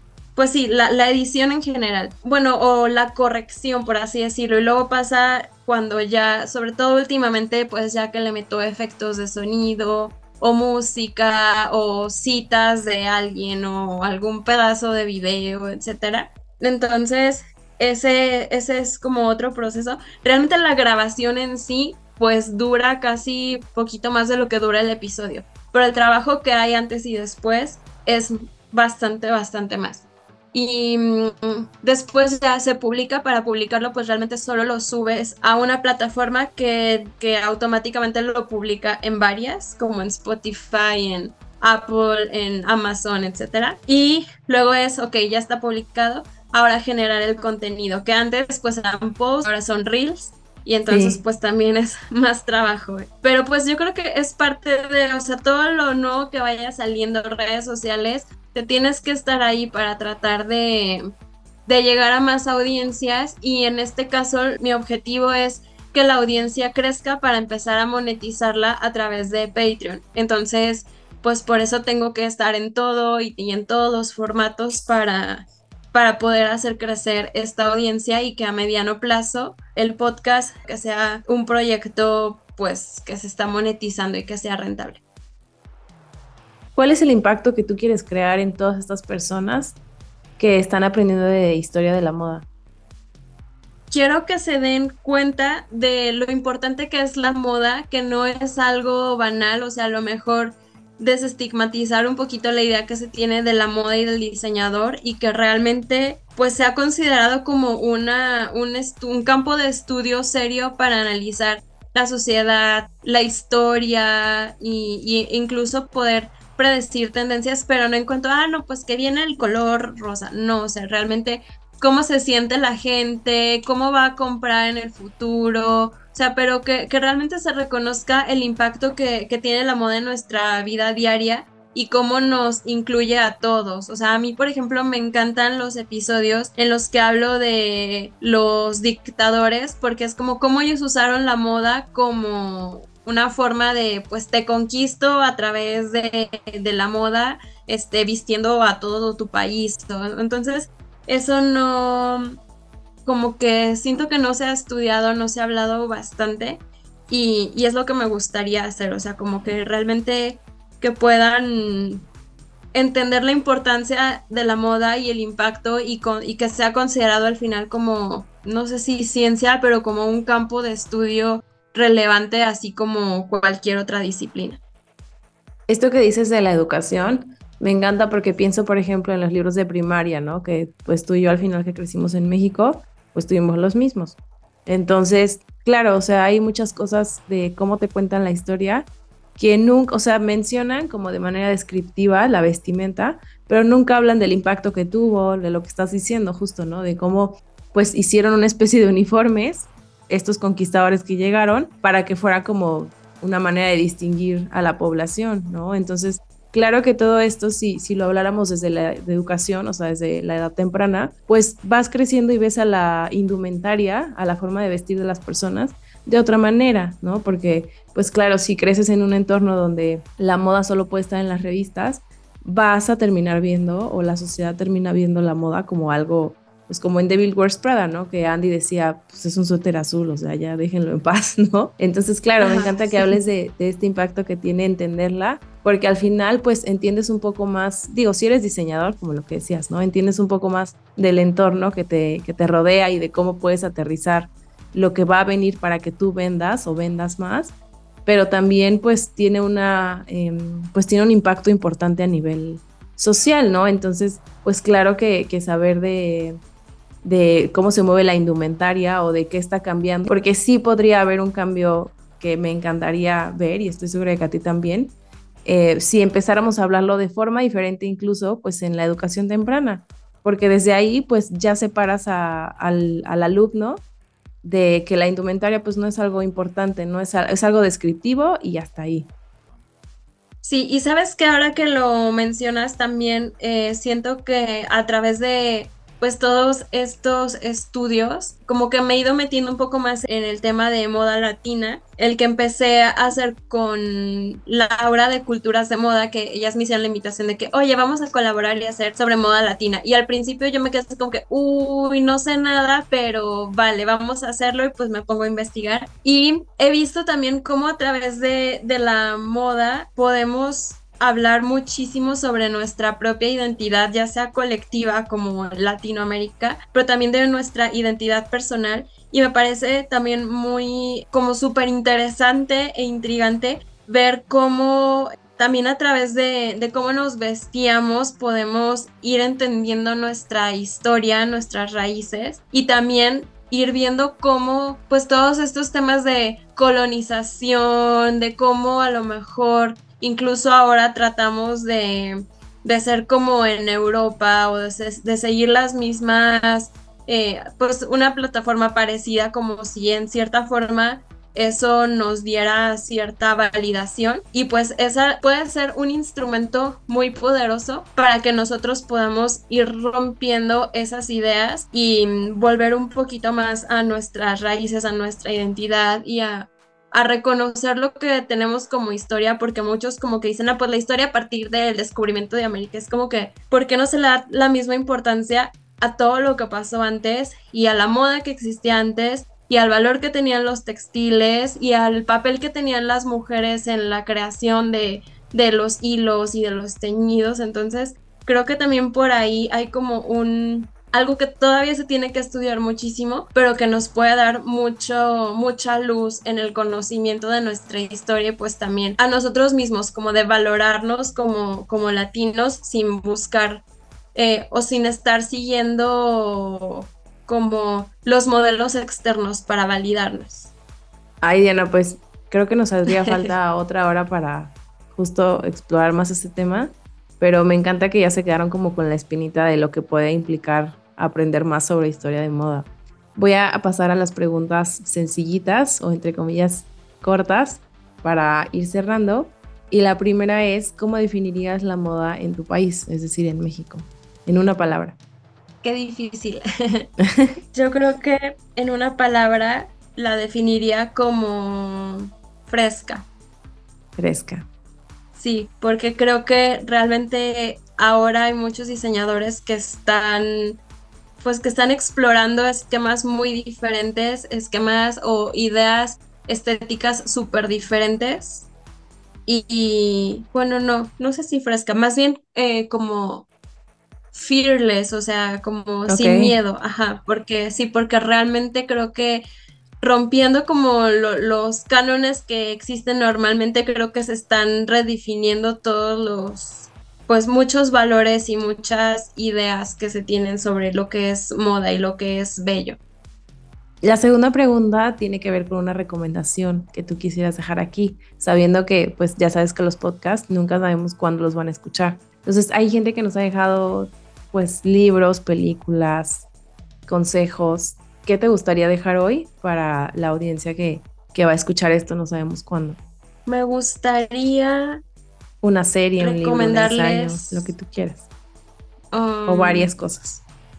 pues sí, la, edición en general. Bueno, o la corrección, por así decirlo. Y luego pasa cuando ya, sobre todo últimamente, pues ya que le meto efectos de sonido o música o citas de alguien o algún pedazo de video, etcétera. Entonces, ese, ese es como otro proceso. Realmente la grabación en sí, pues dura casi poquito más de lo que dura el episodio. Pero el trabajo que hay antes y después es bastante, bastante más y mm, después ya se publica, para publicarlo pues realmente solo lo subes a una plataforma que, que automáticamente lo publica en varias, como en Spotify, en Apple, en Amazon, etc. Y luego es, ok, ya está publicado, ahora generar el contenido, que antes pues eran posts, ahora son reels. Y entonces pues también es más trabajo. Pero pues yo creo que es parte de, o sea, todo lo nuevo que vaya saliendo en redes sociales, te tienes que estar ahí para tratar de, llegar a más audiencias y en este caso mi objetivo es que la audiencia crezca para empezar a monetizarla a través de Patreon. Entonces, pues por eso tengo que estar en todo y, en todos los formatos para, para poder hacer crecer esta audiencia y que a mediano plazo el podcast que sea un proyecto pues que se está monetizando y que sea rentable. ¿Cuál es el impacto que tú quieres crear en todas estas personas que están aprendiendo de historia de la moda? Quiero que se den cuenta de lo importante que es la moda, que no es algo banal, o sea, a lo mejor desestigmatizar un poquito la idea que se tiene de la moda y del diseñador y que realmente pues se ha considerado como una, un, un campo de estudio serio para analizar la sociedad, la historia y, incluso poder predecir tendencias, pero no en cuanto, ah, no, pues que viene el color rosa. No, o sea, realmente cómo se siente la gente, cómo va a comprar en el futuro, o sea, pero que, realmente se reconozca el impacto que, que, tiene la moda en nuestra vida diaria y cómo nos incluye a todos. O sea, a mí, por ejemplo, me encantan los episodios en los que hablo de los dictadores, porque es como cómo ellos usaron la moda como una forma de, pues te conquisto a través de, la moda, este, vistiendo a todo tu país. Entonces, eso no, como que siento que no se ha estudiado, no se ha hablado bastante y, y es lo que me gustaría hacer, o sea, como que realmente que puedan entender la importancia de la moda y el impacto y, con, y que sea considerado al final como, no sé si ciencia, pero como un campo de estudio relevante, así como cualquier otra disciplina. Esto que dices de la educación me encanta porque pienso, por ejemplo, en los libros de primaria, ¿no? Que pues tú y yo al final que crecimos en México, pues tuvimos los mismos. Entonces, claro, o sea, hay muchas cosas de cómo te cuentan la historia que nunca, o sea, mencionan como de manera descriptiva la vestimenta, pero nunca hablan del impacto que tuvo, de lo que estás diciendo justo, ¿no? De cómo pues hicieron una especie de uniformes estos conquistadores que llegaron para que fuera como una manera de distinguir a la población, ¿no? Entonces, claro que todo esto, si, si lo habláramos desde la educación, o sea, desde la edad temprana, pues vas creciendo y ves a la indumentaria, a la forma de vestir de las personas de otra manera, ¿no? Porque, pues claro, si creces en un entorno donde la moda solo puede estar en las revistas, vas a terminar viendo, o la sociedad termina viendo la moda como algo pues como en Devil Wears Prada, ¿no? Que Andy decía, pues es un suéter azul, o sea, ya déjenlo en paz, ¿no? Entonces, claro, me encanta que hables de, este impacto que tiene entenderla, porque al final, pues entiendes un poco más, digo, si eres diseñador, como lo que decías, ¿no? Entiendes un poco más del entorno que te, que te rodea y de cómo puedes aterrizar lo que va a venir para que tú vendas o vendas más, pero también pues tiene una, em, pues tiene un impacto importante a nivel social, ¿no? Entonces, pues claro que saber de, de cómo se mueve la indumentaria o de qué está cambiando, porque sí podría haber un cambio que me encantaría ver y estoy segura de que a ti también, eh, si empezáramos a hablarlo de forma diferente incluso pues en la educación temprana, porque desde ahí pues ya separas al, alumno de que la indumentaria pues no es algo importante, no es, es algo descriptivo y hasta ahí. Sí, y sabes que ahora que lo mencionas también, eh, siento que a través de pues todos estos estudios, como que me he ido metiendo un poco más en el tema de moda latina, el que empecé a hacer con Laura de Culturas de Moda, que ellas me hicieron la invitación de que, oye, vamos a colaborar y hacer sobre moda latina. Y al principio yo me quedé como que, uy, no sé nada, pero vale, vamos a hacerlo y pues me pongo a investigar. Y he visto también cómo a través de, de la moda podemos hablar muchísimo sobre nuestra propia identidad, ya sea colectiva como Latinoamérica, pero también de nuestra identidad personal. Y me parece también muy como súper interesante e intrigante ver cómo también a través de, cómo nos vestíamos podemos ir entendiendo nuestra historia, nuestras raíces y también ir viendo cómo pues todos estos temas de colonización, de cómo a lo mejor Incluso ahora tratamos de, ser como en Europa o de, seguir las mismas, eh, pues una plataforma parecida como si en cierta forma eso nos diera cierta validación. Y pues esa puede ser un instrumento muy poderoso para que nosotros podamos ir rompiendo esas ideas y volver un poquito más a nuestras raíces, a nuestra identidad y a a reconocer lo que tenemos como historia, porque muchos como que dicen, ah, pues la historia a partir del descubrimiento de América es como que, ¿por qué no se le da la misma importancia a todo lo que pasó antes y a la moda que existía antes y al valor que tenían los textiles y al papel que tenían las mujeres en la creación de, de los hilos y de los teñidos? Entonces, creo que también por ahí hay como un algo que todavía se tiene que estudiar muchísimo, pero que nos puede dar mucho, mucha luz en el conocimiento de nuestra historia y pues también a nosotros mismos, como de valorarnos como, como latinos sin buscar eh, o sin estar siguiendo como los modelos externos para validarnos. Ay, Diana, pues creo que nos haría falta otra hora para justo explorar más este tema, pero me encanta que ya se quedaron como con la espinita de lo que puede implicar aprender más sobre historia de moda. Voy a pasar a las preguntas sencillitas o entre comillas cortas para ir cerrando. Y la primera es, ¿cómo definirías la moda en tu país, es decir, en México? En una palabra. Qué difícil. Yo creo que en una palabra la definiría como fresca. Fresca. Sí, porque creo que realmente ahora hay muchos diseñadores que están pues que están explorando esquemas muy diferentes, esquemas o ideas estéticas súper diferentes. Y, bueno, no, no sé si fresca, más bien eh, como fearless, o sea, como sin miedo, ajá, porque sí, porque realmente creo que rompiendo como los cánones que existen normalmente, creo que se están redefiniendo todos los, pues muchos valores y muchas ideas que se tienen sobre lo que es moda y lo que es bello. La segunda pregunta tiene que ver con una recomendación que tú quisieras dejar aquí, sabiendo que pues ya sabes que los podcasts nunca sabemos cuándo los van a escuchar. Entonces hay gente que nos ha dejado pues libros, películas, consejos. ¿Qué te gustaría dejar hoy para la audiencia que, va a escuchar esto? No sabemos cuándo. Me gustaría una serie, un libro, un ensayo, lo que tú quieras. o um, varias cosas.